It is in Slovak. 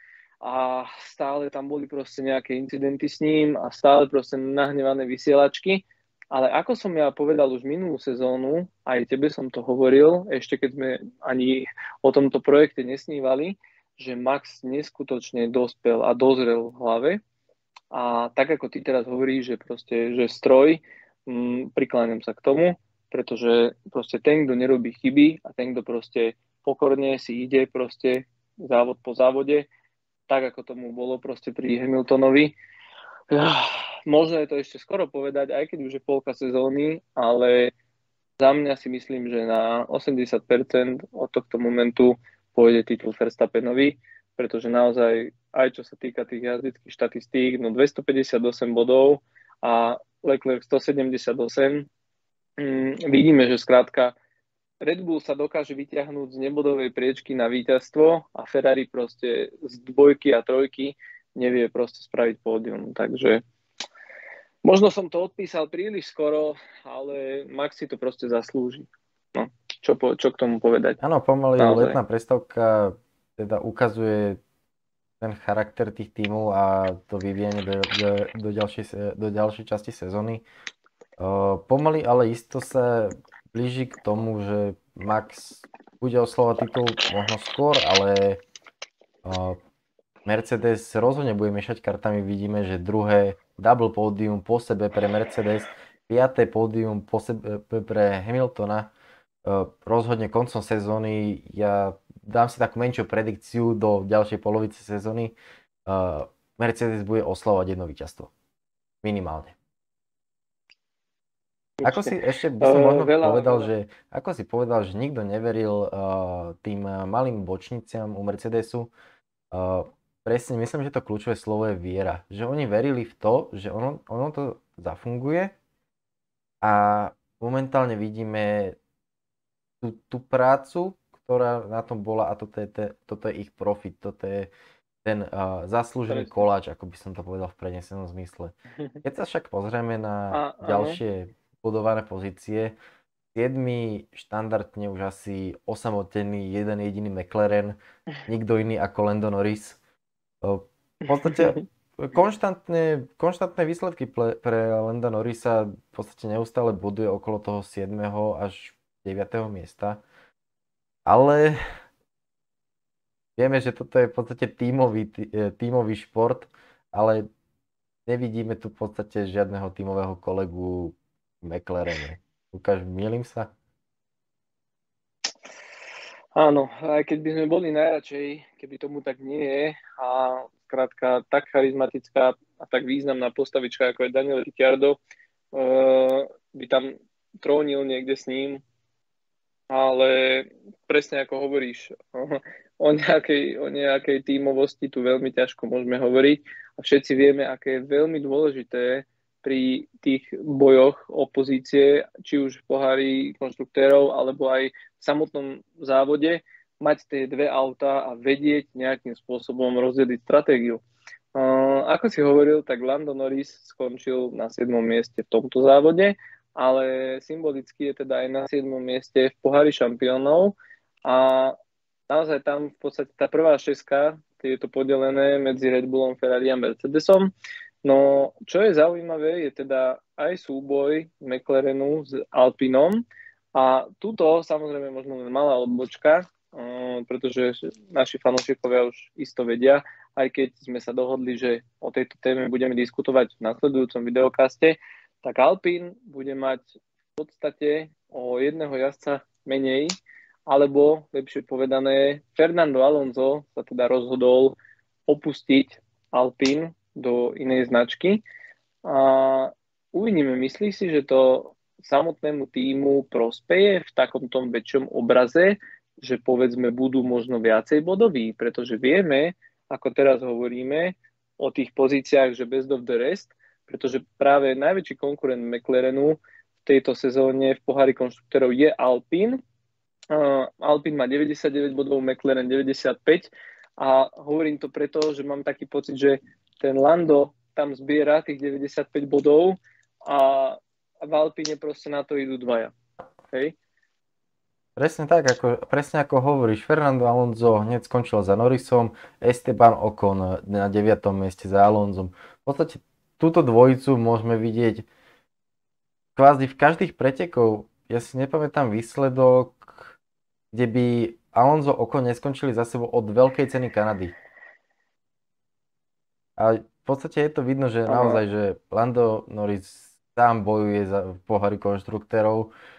a stále tam boli proste nejaké incidenty s ním a stále proste nahnevané vysielačky. Ale ako som ja povedal už minulú sezónu, aj tebe som to hovoril, ešte keď sme ani o tomto projekte nesnívali, že Max neskutočne dospel a dozrel v hlave. A tak ako ty teraz hovoríš, že proste, že stroj, mm, prikláňam sa k tomu, pretože proste ten, kto nerobí chyby a ten, kto proste pokorne si ide proste závod po závode, tak ako tomu bolo proste pri Hamiltonovi. Možno je to ešte skoro povedať, aj keď už je polka sezóny, ale za mňa si myslím, že na 80% od tohto momentu pôjde titul Verstappenovi, pretože naozaj aj čo sa týka tých jazdických štatistík, no 258 bodov a Leclerc 178. Mm, vidíme, že skrátka Red Bull sa dokáže vyťahnuť z nebodovej priečky na víťazstvo a Ferrari proste z dvojky a trojky nevie proste spraviť pódium. Takže možno som to odpísal príliš skoro, ale Max si to proste zaslúži. No, čo, po, čo k tomu povedať? Áno, pomaly Naozaj. letná prestavka teda ukazuje ten charakter tých tímov a to vyvíjanie do, do, do, ďalšej, do ďalšej časti sezóny. Uh, pomaly, ale isto sa blíži k tomu, že Max bude oslovať titul možno skôr, ale uh, Mercedes rozhodne bude miešať kartami. Vidíme, že druhé double pódium po sebe pre Mercedes, piaté pódium po sebe pre Hamiltona. Rozhodne koncom sezóny ja dám si takú menšiu predikciu do ďalšej polovice sezóny. E, Mercedes bude oslavovať jedno víťazstvo. Minimálne. Ako si ešte by som možno veľa, povedal, veľa. že ako si povedal, že nikto neveril uh, tým malým bočniciam u Mercedesu. Uh, presne, myslím, že to kľúčové slovo je viera. Že oni verili v to, že ono, ono to zafunguje a momentálne vidíme tú, tú prácu, ktorá na tom bola a toto je, te, toto je ich profit, toto je ten uh, zaslúžený koláč, ako by som to povedal v prenesenom zmysle. Keď sa však pozrieme na a, ďalšie budované pozície, 7 štandardne už asi osamotený jeden jediný McLaren, nikto iný ako Lando Norris. V podstate konštantné, konštantné výsledky pre, pre Landa Norrisa v podstate neustále buduje okolo toho 7. až 9. miesta. Ale vieme, že toto je v podstate tímový, e, tímový šport, ale nevidíme tu v podstate žiadneho tímového kolegu McLarene. Lukáš, milím sa? Áno, aj keď by sme boli najradšej, keby tomu tak nie je a skrátka tak charizmatická a tak významná postavička ako je Daniel Ricciardo uh, by tam trónil niekde s ním, ale presne ako hovoríš, o nejakej, o nejakej tímovosti tu veľmi ťažko môžeme hovoriť a všetci vieme, aké je veľmi dôležité pri tých bojoch opozície, či už v pohári konštruktérov, alebo aj v samotnom závode, mať tie dve auta a vedieť nejakým spôsobom rozdeliť stratégiu. Ako si hovoril, tak Lando Norris skončil na 7. mieste v tomto závode, ale symbolicky je teda aj na 7. mieste v pohári šampiónov a naozaj tam v podstate tá prvá šeska, je to podelené medzi Red Bullom, Ferrari a Mercedesom. No, čo je zaujímavé, je teda aj súboj McLarenu s Alpinom a túto samozrejme možno len malá odbočka, pretože naši fanúšikovia už isto vedia, aj keď sme sa dohodli, že o tejto téme budeme diskutovať v nasledujúcom videokaste, tak Alpin bude mať v podstate o jedného jazdca menej, alebo lepšie povedané, Fernando Alonso sa teda rozhodol opustiť Alpin do inej značky. A uvidíme, myslí si, že to samotnému týmu prospeje v takom tom väčšom obraze, že povedzme budú možno viacej bodoví, pretože vieme, ako teraz hovoríme, o tých pozíciách, že best of the rest, pretože práve najväčší konkurent McLarenu v tejto sezóne v pohári konštruktorov je Alpine. Uh, Alpine má 99 bodov, McLaren 95 a hovorím to preto, že mám taký pocit, že ten Lando tam zbiera tých 95 bodov a v Alpine proste na to idú dvaja. Hej? Presne tak, ako, presne ako hovoríš, Fernando Alonso hneď skončil za Norrisom, Esteban Ocon na 9. mieste za Alonsom. V podstate túto dvojicu môžeme vidieť kvázi v každých pretekov. Ja si nepamätám výsledok, kde by Alonso Ocon neskončili za sebou od veľkej ceny Kanady. A v podstate je to vidno, že naozaj, že Lando Norris sám bojuje za pohary konštruktérov